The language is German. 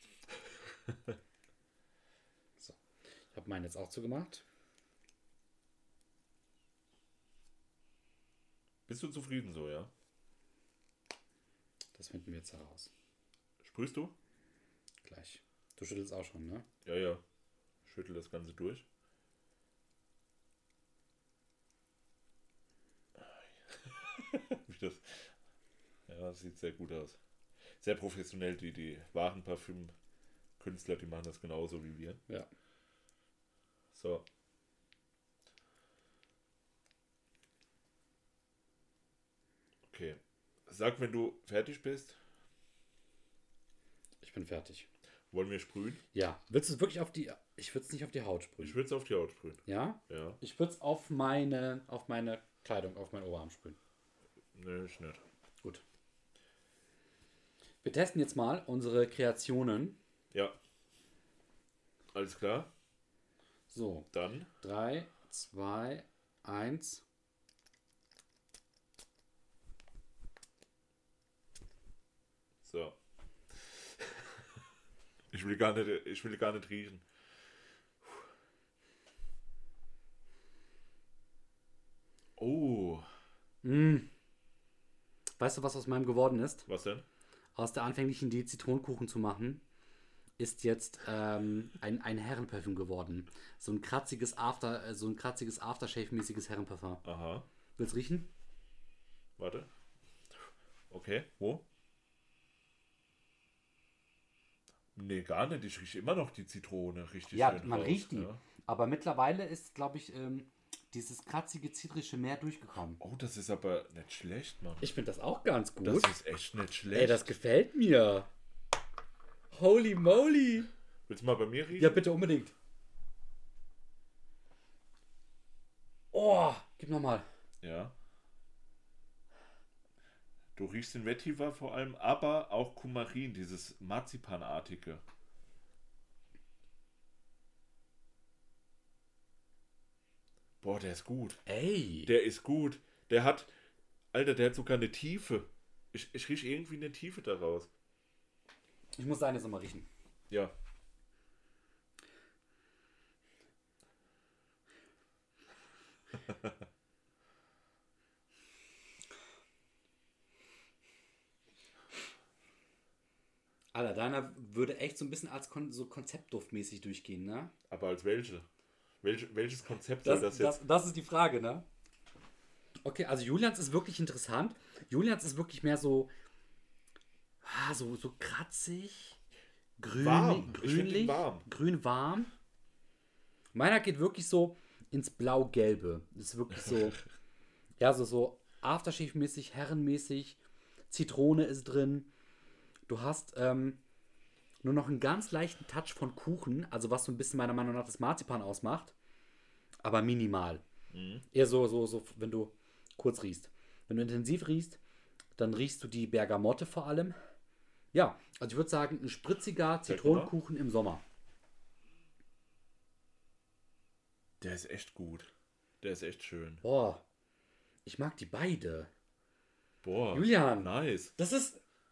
Ich habe meinen jetzt auch zugemacht. Bist du zufrieden so, ja? Das finden wir jetzt heraus. Sprühst du? Gleich. Du schüttelst auch schon, ne? Ja, ja. Schüttel das Ganze durch. Wie das. Ja, sieht sehr gut aus. Sehr professionell, die, die wahren Parfümkünstler, die machen das genauso wie wir. Ja. So. Okay. Sag, wenn du fertig bist, Ich bin fertig. wollen wir sprühen? Ja. Willst du es wirklich auf die. Ich würde es nicht auf die Haut Ich sprühen. würde es auf die Haut sprühen. Ja? Ja. Ich würde es auf meine, auf meine Kleidung, auf meinen Oberarm sprühen. Nee, ich nicht. Wir testen jetzt mal unsere Kreationen. Ja. Alles klar. So. Dann 3, 2, 1. So. Ich will gar nicht, ich will gar nicht riechen. Oh, Weißt du, was aus meinem geworden ist? was denn? Aus der anfänglichen Idee, Zitronenkuchen zu machen, ist jetzt ähm, ein, ein Herrenparfüm geworden. So ein kratziges After, äh, so ein kratziges Aftershave-mäßiges Herrenparfum. Aha. Willst du riechen? Warte. Okay, wo? Nee, gar nicht. Ich rieche immer noch die Zitrone richtig Ja, schön man raus, riecht die. Ja. Aber mittlerweile ist, glaube ich, ähm, dieses kratzige, zitrische mehr durchgekommen. Oh, das ist aber nicht schlecht, Mann. Ich finde das auch ganz gut. Das ist echt nicht schlecht. Ey, das gefällt mir. Holy moly. Willst du mal bei mir riechen? Ja, bitte unbedingt. Oh, gib nochmal. Ja. Du riechst den Vetiver vor allem, aber auch Kumarin, dieses Marzipanartige. Boah, der ist gut. Ey. Der ist gut. Der hat, Alter, der hat sogar eine Tiefe. Ich, ich rieche irgendwie eine Tiefe daraus. Ich muss deine nochmal riechen. Ja. Alter, deiner würde echt so ein bisschen als Kon so konzeptduftmäßig durchgehen, ne? Aber als welche? Welch, welches Konzept soll Das, das jetzt? das, das ist die Frage, ne? Okay, also Julians ist wirklich interessant. Julians ist wirklich mehr so, ah, so, so kratzig, grün, Warm. Grünlich, warm. grün warm. Meiner geht wirklich so ins Blau-Gelbe. Das ist wirklich so, ja, so, so Aftershave-mäßig, herrenmäßig. Zitrone ist drin. Du hast ähm, nur noch einen ganz leichten Touch von Kuchen, also was so ein bisschen meiner Meinung nach das Marzipan ausmacht, aber minimal. Eher so, so, so, wenn du kurz riechst. Wenn du intensiv riechst, dann riechst du die Bergamotte vor allem. Ja, also ich würde sagen, ein spritziger Zitronenkuchen im Sommer. Der ist echt gut. Der ist echt schön. Boah, ich mag die beide. Boah. Julian. Nice. Das ist.